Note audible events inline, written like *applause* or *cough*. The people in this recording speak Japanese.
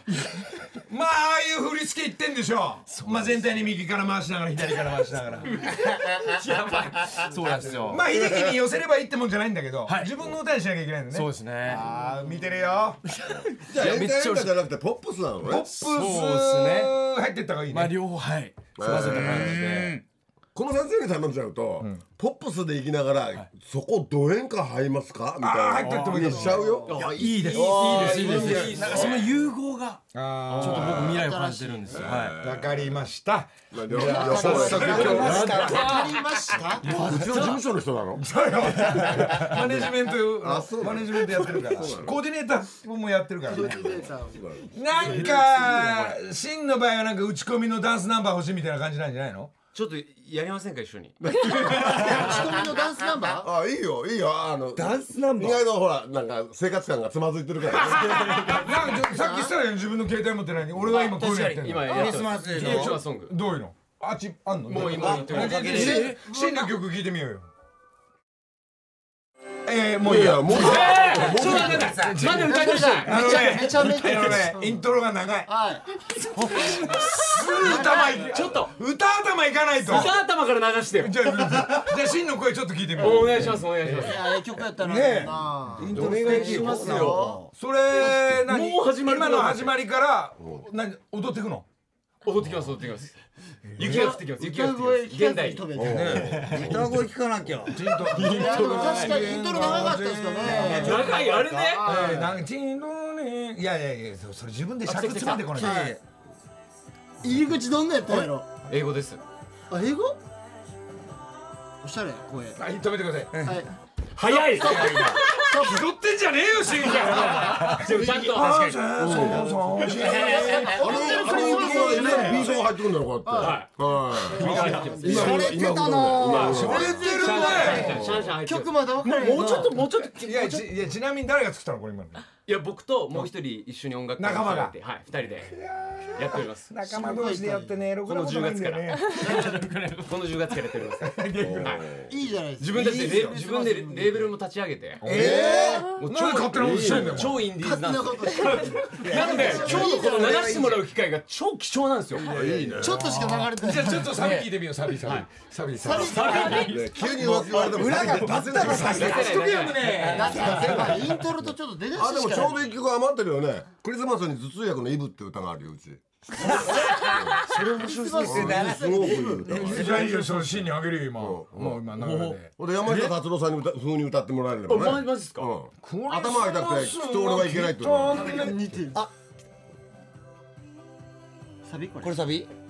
まあああいう振り付け言ってんでしょ。まあ全体に右から回しながら左から回しなが *laughs* ら。そうなんですよまあ秀樹に寄せればいいってもんじゃないんだけど、い自分の歌にしなきゃいけないんだね。そうですねああ見てるよ。じゃあめ演っち歌演ゃ歌じゃなくてポップスなのポッねプスそうですね入ってった方がいいまあね。両方はいすいませんって感じでこの先生に頼んじゃうとポップスで行きながらそこド演歌入りますかみあたあ入いってなってもいいにしちゃうよいやいいですいいですいいですなんかその融合がちょっと僕未来を感じてるんですよはいわかりました。よよそよ早速今日わかりましたうちの事務所の人なのマネジメンあそトうマネジメントやってるから、コーディネーターもやってるからね。なんか、シンの場合はなんか打ち込みのダンスナンバー欲しいみたいな感じなんじゃないのちょっとやりませんか一緒に仕込みのダンスナンバあいいよいいよあのダンスナン意バ外とほらなんか生活感がつまずいてるからねなんかさっきしたら自分の携帯持ってないのに、俺は今こういうのやってる今の。やってますスでしリアクションソングどういうのあっち、あんのもう今言ってるシンの曲聞いてみようよ。えー、ももうういいいいや。やもういいそうなんだまだ歌いましたあのーめね、ちゃめちあのゃね、イントロが長い。はいすぐ歌まい、ちょっと歌頭いかないと。歌頭から流してよじゃあ、じゃあ、シンの声ちょっと聞いてみようお。願いしますお願いしますいやええ曲やったらねえいいなイントロお願いしますよそれ何もう始まる今の始まりから何踊ってくの踊ってきます踊ってきます雪が降ってきます雪が降ってきます現代飛べて歌声聞かなきゃ確かにイントロ長かったですかね長いあれねえーなんかチンドーンいやいやいやそそれ自分で尺詰めてこないはい入り口どんなやったんやろ英語ですあ英語おしゃれ声ははい止めてくださいい早い気取ってんじゃねえよシンちゃんとあーそうそうそうあのあの男が今ビーソン入ってくんだよこうやってはい今れてたな今それてるねシャンシャン入ってます曲まだわからへんもうちょっともうちょっといやちいやちなみに誰が作ったのこれ今のいや僕ともう一人一緒に音楽家仲間がやってはい二人でやっており *laughs* ます仲間同士でやってねろこの10月からこの10月からやっており *laughs* ますいいじゃないで自すか分たちでレ自分でレーベルも立ち上げてもう超何勝手なことしてんだよお前超インディーズなんですよそんなことしてなので今日のこの流してもらう機会が超貴重なんですよいいねちょっとしか流れてないじゃあちょっとサビ聞いてみようサビサビサビサビね急に言われても裏がバッタバタしてる一ゲームねなんかイントロとちょっと出だあでしもしちかょうなどい一曲余ってるよねクリスマスに頭痛薬のイブって歌があるようちすごすごくいいい歌があるじゃあいいよそのシーンにあげるよ今もう今流れでほんで山下達郎さんに歌風に歌ってもらえればねマジマジっすかうん頭が痛くて聞くと俺はいけないってことそんな似てるあサビこれこれサビ